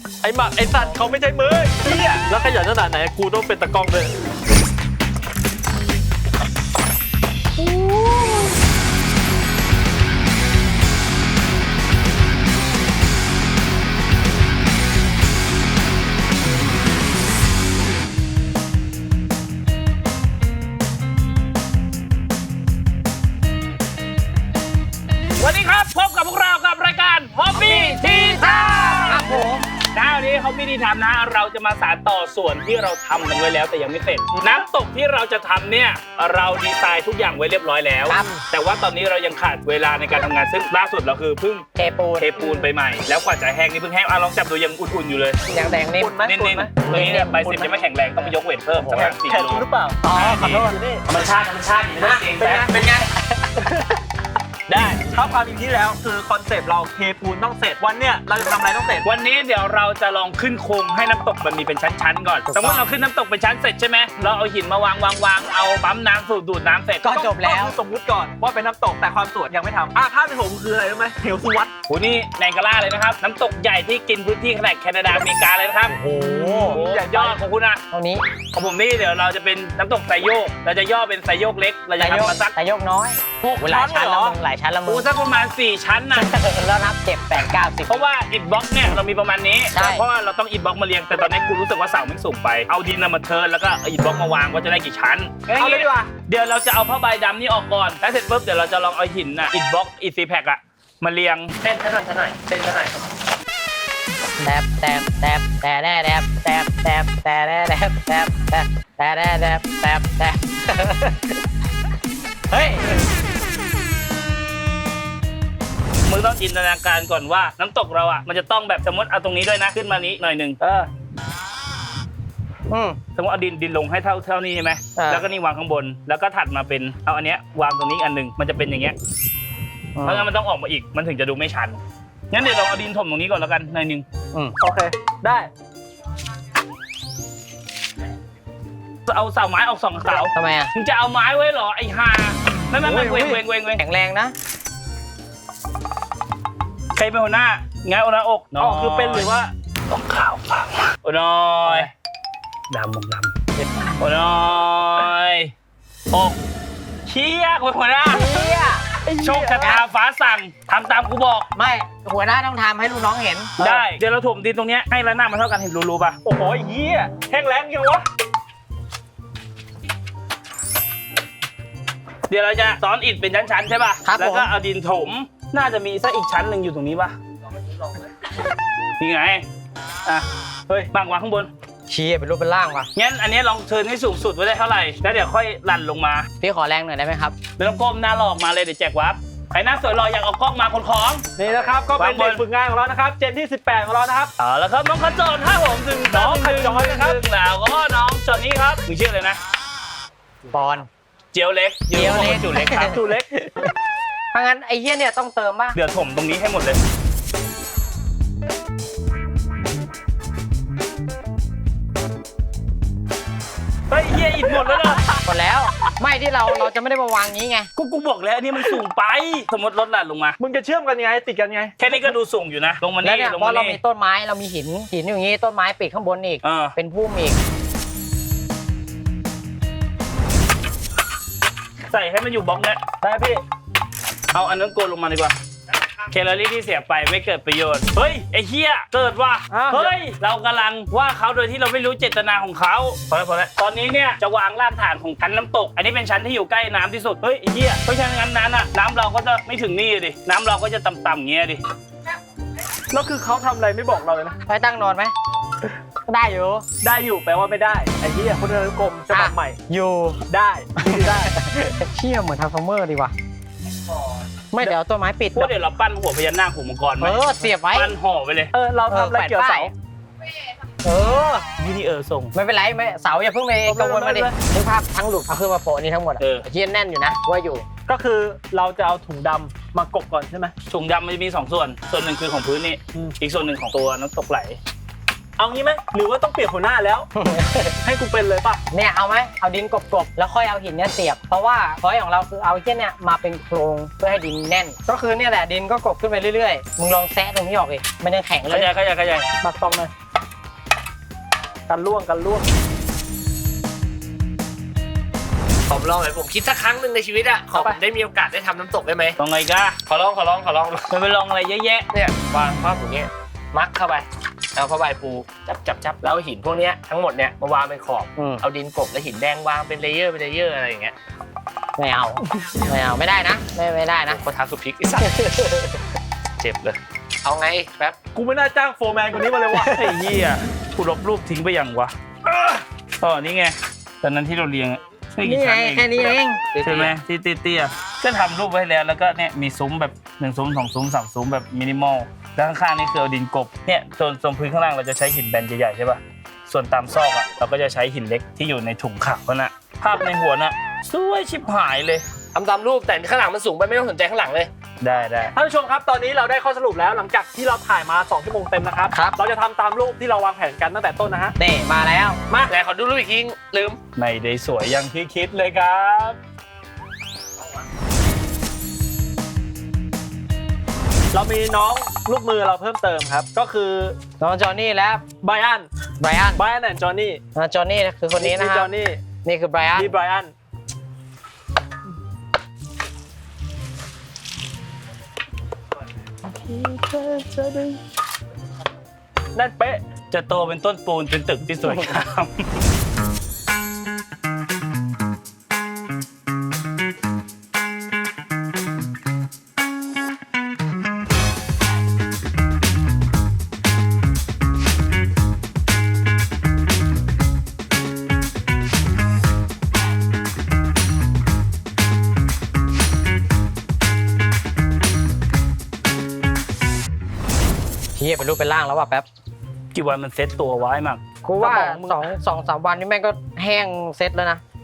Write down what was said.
ไอ้หมักไอ้สัตว์เขาไม่ใช่มือเฮียแล้วขยันขนาดไหนกูต้องเป็นตะกล้องเลย วันนี้ครับ พบกับพวกเรากับรายการ Hobby ทีทาครับผมนะวันนี้ Hobby ทีทำนะ เราจะมาสานต่อส่วนที่เราทำกันไว้แล้วแต่ยังไม่เสร็จ น้ำตกที่เราจะทำเนี่ย เราดีไซน์ทุกอย่างไว้เรียบร้อยแล้ว ครับ แต่ว่าตอนนี้เรายังขาดเวลาในการทำงานซึ่งล่าสุดเราคือเพิ่งเทปูนเทปูนไปใหม่ แล้วกว่าจะแห้งนี่เพิ่งแห้งอะลองจับดูยังอุ่นๆอยู่เลยยังแดงนิ่มนิ่มๆตรงนี้เนี่ยใบเซ็นยังไม่แข็งแรงต้องไปยกเวทเพิ่มสักประมาณสี่แขนโลกูหรือเปล่าอ๋อขอโทษนี่ธรรมชาติธรรมชาติอยู่นะเองแต่เป็นไงได้ เท่าความจริงที่แล้วคือคอนเซปต์เราเทปูนต้องเสร็จวันเนี้ยเราจะทำอะไรต้องเสร็จ วันนี้เดี๋ยวเราจะลองขึ้นโครงให้น้ำตกมันมีเป็นชั้นๆก่อนถูกสต้องมมติเราขึ้นน้ำตกเป็นชั้นเสร็จใช่ไหมเราเอาหินมาวางวางวางเอาปั๊มน้ำสูบดูดน้ำเสร็จก็จบแล้วต้องสมมุติก่อนว่าเป็นน้ำตกแต่ความสวยยังไม่ทำอะภาพที่ผมคืออะไรรู้ไหมเหวสุวัตโหนี่แนงกาล่าเลยนะครับ น้ำตกใหญ่ที่กินพื้นที่ขนาดแคนาดาอเมริกาเลยนะครับโอ้โหโอ้ยอดของคุณนะตรงนี้ของผมนี่เดี๋ยวเราจะเป็นน้ำตกไซโยก เราจะย่อเป็นไซโยกเล็ก เราจะแต่ยกทำมาสักแต่ยกน้อย หกโอ้หลายชั้นเหรละอมึงหลายชั้นละมึโอ้งสักประมาณ 4 ชั้นนะ แล้วนับเจ็ดแปดเก้าสิบ เพราะว่าอิฐบล็อกเนี่ยเรามีประมาณนี้ใช่เพราะว่าเราต้องอิฐบล็อกมาเรียงแต่ตอนนี้กูรู้สึกว่าเสาไม่สูงไปเอาดินน่ะมาเทิร์นแล้วก็เอาอิฐบล็อกมาวางว่าจะได้กี่ชั้นเอาเลยดีกว่าเดี๋ยวเราจะเอาผ้าใบดำนี่ออกก่อนแล้วเสร็จปุ๊บเดี๋ยวเราจะลองเอาหินน่ะอิฐบล็อกอิฐซีแพคอะมาเรียงเส้นเท่าไหร่เท่าไหร่เส้นเท่าไหร่แตบแตบแตบแต่แดแดบแตบแตบแต่แดแดบแตบแตบแต่แดแดบแตบแตบเฮ้ย มึงต้องจินตนาการก่อนว่าน้ำตกเราอะมันจะต้องแบบสมมติเอาตรงนี้ด้วยนะขึ้นมานี้หน่อยหนึ่งเออ อืม สมมติเอาดินดินลงให้เท่าเท่านี้ใช่ไหมอ่า แล้วก็นี่วางข้างบน แล้วก็ถัดมาเป็นเอาอันเนี้ยวางตรงนี้อีกอันหนึ่งมันจะเป็นอย่างเงี้ย เพราะงั้นมันต้องออกมาอีก มันถึงจะดูไม่ชัน งั้นเดี๋ยวเราเอาดินถมตรงนี้ก่อนแล้วกันหน่อยหนึ่งอืมโอเค ได้ เอาเสาไม้ออกสองเสาทำไมอะ มึงจะเอาไม้ไว้เหรอไอ้ห่าไม่ไม่ไม่โอ้เวยงโอ้เวยงเวงเวงแข็งแรงนะ ใครเป็นหัวหน้าไงายเอาหน้าอกอ๋อคือเป็นหรือว่าต้องข่าวฟังโอ้น้อยดำมึงดำโอ้น้อยอกเชี่ยคนหัวหน้าเฮียโชคชะตาฟ้าสั่งทำตามกูบอก ไม่หัวหน้าต้องทำให้ลูกน้องเห็นได้ เดี๋ยวเราถมดินตรงเนี้ยให้ระนาบมันเท่ากันเห็นรู้ๆป่ะ โอ้โหไอ้เหี้ยแห้งแล้งยังวะ เดี๋ยวเราจะซ้อนอิฐเป็นชั้นๆใช่ป่ะครับแล้วก็ผมเอาดินถม น่าจะมีสักอีกชั้นหนึ่งอยู่ตรงนี้ป่ะนี่ไง อะ เฮ้ยบางวางข้างบนเชียเป็นรูปเป็นร่างว่ะงั้นอันนี้ลองเทิร์นให้สูงสุดไว้ได้เท่าไหร่ แล้วเดี๋ยวค่อยลั่นลงมา พี่ขอแรงหน่อยได้ไหมครับไม่ต้องก้มหน้าหลอกมาเลยเดี๋ยวแจกวับใครหน้าสวยรออยากเอากล้องมาคนของ นี่นะครับก็เป็นวางบนเด็กฝึกงานของเรานะครับเจนที่ 18 ของเรานะครับเอาละครับน้องขจรครับผมถึงน้องขจรนะครับถึงแล้วก็น้องจอนนี่ครับมึงชื่ออะไรนะบอลเจียวเล็กเจียวเล็กจูเล็กครับจูเล็ก ถ้างั้นไอ้เฮียเนี่ยต้องเติมป่ะเดี๋ยวถมตรงนี้ให้หมดเลย เฮ้ยเฮียอิดหมดแล้วเหรอหมดแล้ว ไม่ที่เราเราจะไม่ได้มาวางงี้ไง กูกูบอกแล้วอันนี้มันสูงไป สมมติลดหลั่นลงมา มึงจะเชื่อมกันยังไง ติดกันยังไง แค่นี้ก็ดูสูงอยู่นะ ลงมาแล้วนี่เนี่ยลงเพมาราะเรานี่มีต้นไม้เรามีหินหินอย่างงี้ต้นไม้ปิดข้างบนอีก เออเป็นพุ่มอีก ใส่ให้มันอยู่บล็อกเนี้ยได้พี่ เอาอันนั้นโกนลงมาดีกว่า แคลอรี่ที่เสียไปไม่เกิดประโยชน์ เฮ้ย ไอ้เหี้ยเกิดว่ะอ้าวเฮ้ย เรากำลังว่าเขาโดยที่เราไม่รู้เจตนาของเขา พอแล้วพอแล้วตอนนี้เนี่ยจะวางรากฐานของชั้นน้ำตก อันนี้เป็นชั้นที่อยู่ใกล้น้ำที่สุด เฮ้ยไอ้เหี้ยเพราะฉะนั้นนั้นน่ะน้ำเราก็จะไม่ถึงนี่ดิ น้ำเราก็จะต่ำๆเงี้ยดิ แล้วคือเขาทำอะไรไม่บอกเราเลยนะ ไปตั้งนอนไหมก็ได้อยู่ ได้อยู่แปลว่าไม่ได้ ไอ้เหี้ยคนเดินกรมฉบับใหม่ อยู่ ได้ ได้ เชี่ยเหมือนทาร์ฟอร์เมอร์ดีว่ะ ไม่เดี๋ยวต้นไม้ปิดพวกเดี๋ยวเราปั้นหัวพญานาคหัวมังกรไหมเออเสียบไว้ ปั้นห่อไปเลย เออเราทำอะไรเกี่ยวเสาเออ นี่นี่เออส่ง ไม่เป็นไรไม่เสาอย่าเพิ่งไปกังวลมาดิไม่เป็นไรนึกภาพทั้งหลุดเอาขึ้นมาโปะนี่ทั้งหมดอะเออเชียแน่นอยู่นะว่าอยู่ ก็คือเราจะเอาถุงดำมากบก่อนใช่ไหม ถุงดำมันจะมีสองส่วน ส่วนหนึ่งคือของพื้นนี่ อืม อีกส่วนหนึ่งของตัวน้ำตกไหล เอางี้ไหมหรือว่าต้องเปลี่ยนหัวหน้าแล้ว ให้กูเป็นเลยป่ะ เนี่ยเอาไหมเอาดินกบๆแล้วค่อยเอาหินเนี่ยเสียบ เพราะว่าพอยของเราคือเอาไอ้เช่นเนี่ยมาเป็นโครงเพื่อให้ดินแน่น ก็คือเนี่ยแหละดินก็กบขึ้นไปเรื่อยๆ มึงลองแซะตรงนี้ออกดิมันยังแข็งเลขยยายขยายขยายมาตองเลยกันล่วงกันล่วงผมลองหน่อยผมคิดสักครั้งหนึ่งในชีวิตอะขอเอาไปผมได้มีโอกาสได้ทำน้ำตกได้ไหมตรงไงกะขอร้องขอร้องขอร้องมันไปลองอะไรเยอะแยะเนี่ยวางภาพอย่างเงี้ยมัดเข้าไป เอาผ้าใบปูจับจับจับแล้วเอาหินพวกเนี้ยทั้งหมดเนี่ยมาวางเป็นขอบอืม เอาดินกลบแล้วหินแดงวางเป็นเลเยอร์เป็นเลเยอร์อะไรอย่างเงี้ยไม่เอา ไม่เอาไม่ได้นะ ไม่ไม่ได้นะโคตรท้าสุดพลิกไอ้สัสเจ็บเลย เอาไงแป๊บกูไม่น่าจ้างโฟร์แมนคนนี้มาเลยว่ะไอ้เหี้ยกูลบรูปทิ้งไปยังวะอ๋อนี่ไงตอนนั้นที่เราเรียงอะไม่กี่นี่ไงชั้นเองแค่นี้เอง ใช่ไหมที่เตี้ยๆก็ทำรูปไว้แล้วแล้วก็เนี่ยมีซุ้มแบบหนึ่งซุ้มสองซุ้มสามซุ้มแบบมินิมอล แล้วข้างๆนี่คือเอาดินกบเนี่ยโซนโซนพื้นข้างล่างเราจะใช้หินแบนใหญ่ๆใช่ป่ะส่วนตามซอกอะเราก็จะใช้หินเล็กที่อยู่ในถุงขาวน่ะภาพในหัวน่ะสวยชิบหายเลย ทำตามรูปแต่ข้างหลังมันสูงไปไม่ต้องสนใจข้างหลังเลย ได้ได้ ท่านผู้ชมครับตอนนี้เราได้ข้อสรุปแล้วหลังจากที่เราถ่ายมา 2 ชั่วโมงเต็มนะครับ ครับ เราจะทำตามรูปที่เราวางแผนกันตั้งแต่ต้นนะฮะเน่มาแล้ว มาแต่ขอดูรูปอีกทีลืมไม่ได้สวยอย่างที่คิดเลยครับ เรามีน้องลูกมือเราเพิ่มเติมครับ ก็คือน้องจอห์นนี่และไบรอันไบรอันไบรอันแอนด์จอห์นนี่น้องจอห์นนี่คือคนนี้นะจฮะอห์นนี่นี่คือไบรอันนี่ไบรอันนั่นเป๊ะจะโตเป็นต้นปูนเป็นตึกที่สวยงาม เฮียเป็นรูปเป็นร่างแล้วว่ะแป๊บกี่วันมันเซ็ตตัวไว้มากกูว่าสมองมึงสองสองสามวันนี้แม่งก็แห้งเซ็ตแล้วนะ